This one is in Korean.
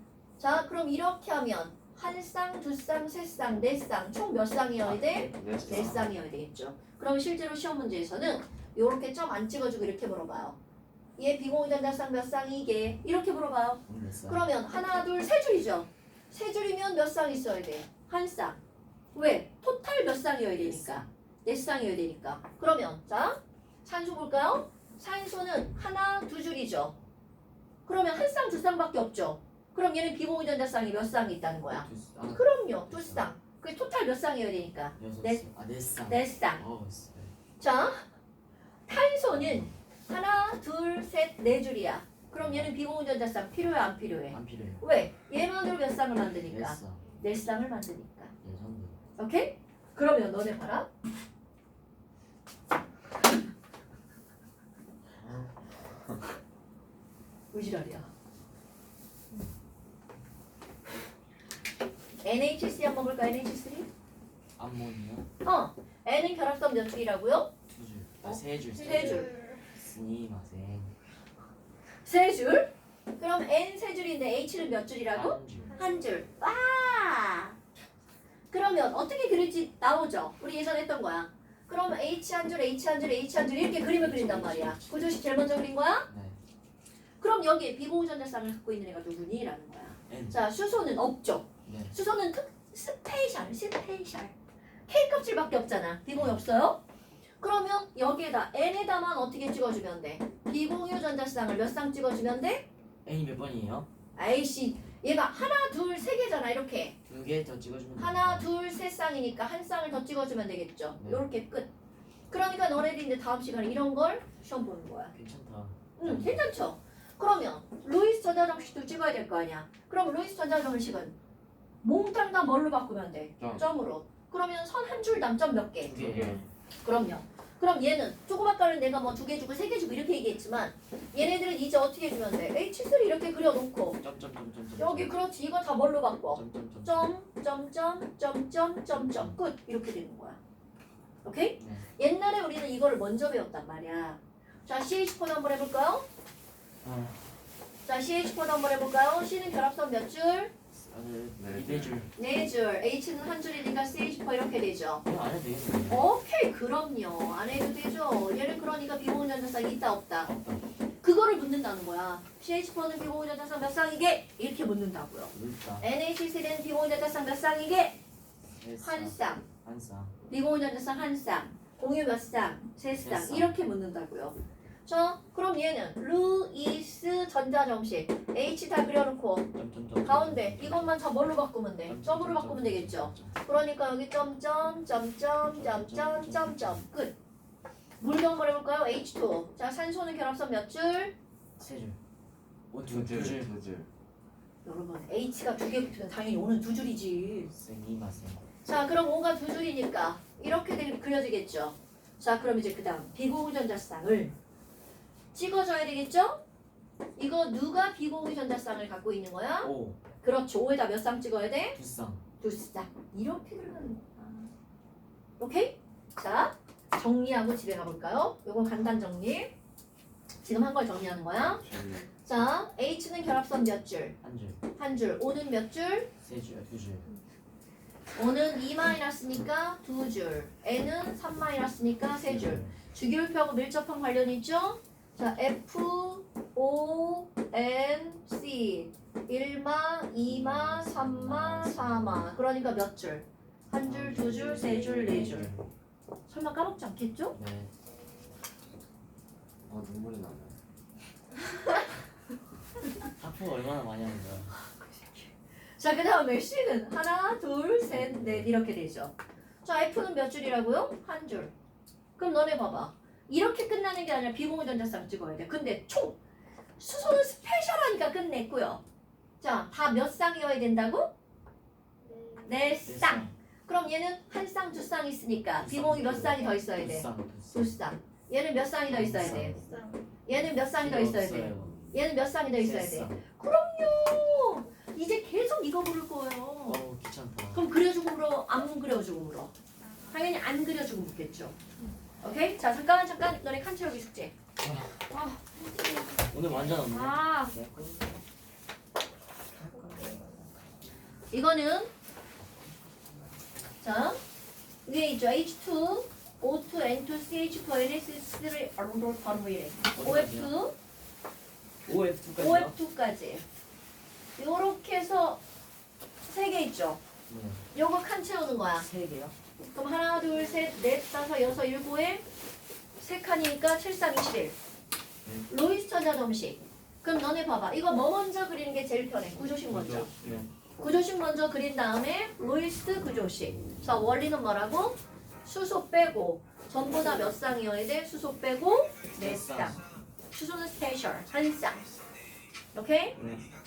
자, 그럼 이렇게 하면 한 쌍, 두 쌍, 세 쌍, 네 쌍. 총 몇 쌍이어야 돼? 네네 쌍이어야 되겠죠. 그럼 실제로 시험 문제에서는 요렇게 점 안 찍어주고 이렇게 물어봐요. 얘 비공유 전자쌍 몇 쌍이 이게? 이렇게 물어봐요. 그러면 하나, 둘, 세 줄이죠. 세 줄이면 몇 쌍 있어야 돼? 한 쌍. 왜? 토탈 몇 쌍이어야 되니까. 네 쌍이어야 되니까. 그러면 자 산소 볼까요? 산소는 하나, 두 줄이죠. 그러면 한 쌍, 두 쌍밖에 없죠. 그럼 얘는 비공유 전자 쌍이 몇 쌍이 있다는 거야? 아, 그럼요, 두 쌍. 그 토탈 몇 쌍이어야 되니까. 여섯 네. 쌍. 아, 네 쌍. 네 쌍. 어, 네. 자, 탄소는 하나, 둘, 셋, 네 줄이야. 그럼 얘는 비공유 전자 쌍 필요해 안 필요해? 안 필요해요. 왜? 얘만으로 몇 쌍을 네 만드니까? 쌍. 네 쌍을 만드니까. 예전도. 오케이? 그러면 너네 봐라. 의지랄이야. NH3 한번 볼까? NH3? 암모니아 어. N은 결합선 몇 줄이라고요? 두 줄. 어? 아, 세 줄. 세 줄. 스니마생. 세 줄. 그럼 N 세 줄인데 H는 몇 줄이라고? 한 줄. 한 줄. 와! 그러면 어떻게 그릴지 나오죠? 우리 예전에 했던 거야. 그럼 H 한 줄, H 한 줄, H 한 줄 이렇게 그림을 그린단 말이야. 구조식 제일 먼저 그린 거야? 네. 그럼 여기 비공유전자쌍을 갖고 있는 애가 누구니? 라는 거야. N. 자, 수소는 없죠. 네. 수소는 특, 스페셜, 스페셜. K 껍질밖에 없잖아. 비공유 없어요? 그러면 여기에다 N에다만 어떻게 찍어주면 돼? 비공유 전자쌍을 몇 쌍 찍어주면 돼? N이 몇 번이에요? 아이씨, 얘가 하나, 둘, 세 개잖아. 이렇게. 두 개 더 찍어주면 하나, 됩니다. 둘, 세 쌍이니까 한 쌍을 더 찍어주면 되겠죠. 네. 요렇게 끝. 그러니까 너네들이 이제 다음 시간에 이런 걸 시험 보는 거야. 괜찮다. 응, 괜찮죠? 그러면 루이스 전자정식도 찍어야 될 거 아니야. 그럼 루이스 전자정식은 몽땅 다 뭘로 바꾸면 돼? 점. 점으로. 그러면 선 한 줄 남점 몇 개? 두. 개. 그럼요. 그럼 얘는 조금 아까는 내가 뭐 두 개 주고 세 개 주고 이렇게 얘기했지만 얘네들은 이제 어떻게 해주면 돼? H3 이렇게 그려놓고 점점점점. 여기 그렇지 이거 다 뭘로 바꿔? 점점점. 점, 점, 점, 점, 점, 점, 점, 끝 이렇게 되는 거야. 오케이? 네. 옛날에 우리는 이거를 먼저 배웠단 말이야. 자, CH 코드 한번 해볼까요? 아, 자, CH 코드 한번 해볼까요? C는 결합선 몇 줄? 아들 네 이네 줄. 네 줄. H는 한 줄이니까 CH 코드 이렇게 되죠. 이거 안 해도 되겠네. 오케이, 그럼요. 안 해도 되죠. 얘는 그러니까 비공유 전자쌍 있다 없다. 그거를 묻는다는 거야. CH 코드는 비공유 전자쌍 몇 쌍이게? 이렇게 묻는다고요. 물다. NaCC는 비공유 전자쌍 몇 쌍이게? 세한 쌍. 한 쌍. 미공유 전자쌍 한 쌍, 공유 몇 쌍, 세세쌍 쌍. 이렇게 묻는다고요. 자, 그럼 얘는 루이스 전자정식 H 다 그려놓고 점점점. 가운데 이것만 다 뭘로 바꾸면 돼? 점으로 바꾸면 되겠죠. 그러니까 여기 점점 점점 점점 점점 끝. 물경걸 해볼까요? H2. 자, 산소는 결합선 몇 줄? 세 줄. 오, 두 두, 줄. 두 줄. 두 줄. 여러분 H가 두 개 붙으면 당연히 오는 두 줄이지. 자, 그럼 5가 두 줄이니까 이렇게 되- 그려지겠죠. 자, 그럼 이제 그 다음 비공유전자쌍을 찍어줘야 되겠죠? 이거 누가 비공유전자쌍을 갖고 있는 거야? 오, 그렇죠. 5에다 몇 쌍 찍어야 돼? 두 쌍. 두 쌍. 이렇게 그려가는 거야. 오케이? 자, 정리하고 집에 가볼까요? 요건 간단 정리. 지금 한 걸 정리하는 거야. 줄. 자, H는 결합선 몇 줄? 한 줄. 한 줄. O는 몇 줄? 세 줄. 두 줄. O는 2마이너스니까 두 줄. N은 3마이너스니까 세 줄. 주기율표하고 밀접한 관련이 있죠? 자, F, O, N, C. 1마, 2마, 3마, 4마. 그러니까 몇 줄? 한 줄, 두 줄, 세 줄, 네 줄. 설마 까먹지 않겠죠? 네. 아 눈물이 나네. 학부 얼마나 많이 하는 거야? 자, 그 다음에 C는 하나, 둘, 셋, 넷 이렇게 되죠. 자, F는 몇 줄이라고요? 한 줄. 그럼 너네 봐봐. 이렇게 끝나는 게 아니라 비공유 전자쌍 찍어야 돼. 근데 총 수소는 스페셜하니까 끝냈고요. 자, 다 몇 쌍이어야 된다고? 네 쌍. 그럼 얘는 한 쌍, 두 쌍 있으니까 비공유 몇 쌍이 더 있어야 돼? 두쌍 두 쌍. 얘는 몇 쌍이 더 있어야 돼? 쌍. 얘는 몇 쌍이 더 있어야 돼? 얘는 몇 쌍이 더 있어야 돼? 그럼요. 이제 계속 이거 부를 거예요. 어우 귀찮다 그럼 그려주고 물어? 안 그려주고 물어? 당연히 안 그려주고 묻겠죠. 오케이? 자 잠깐 잠깐 너네 칸 채우기 숙제. 오늘 완전 없네 아, 네, 꿀. 이거는 자 위에 있죠 H2, O2, N2, CH4, NS3 아르돌 바로 이래. OF2, OF2까지요? OF2까지. 요렇게 해서 세 개 있죠. 네. 요거 칸 채우는 거야. 세 개요? 그럼 하나, 둘, 셋, 넷, 다섯, 여섯, 일곱에 세 칸이니까 7, 3, 21. 로이스 천자 점식. 그럼 너네 봐봐. 이거 뭐 먼저 그리는 게 제일 편해? 구조식 먼저. 네. 구조식 먼저 그린 다음에 로이스 구조식. 그래서 원리는 뭐라고? 수소 빼고 전부 다 몇 쌍이어야 돼? 수소 빼고 네 쌍. 수소는 스페셜 한 쌍. 오케이? 네.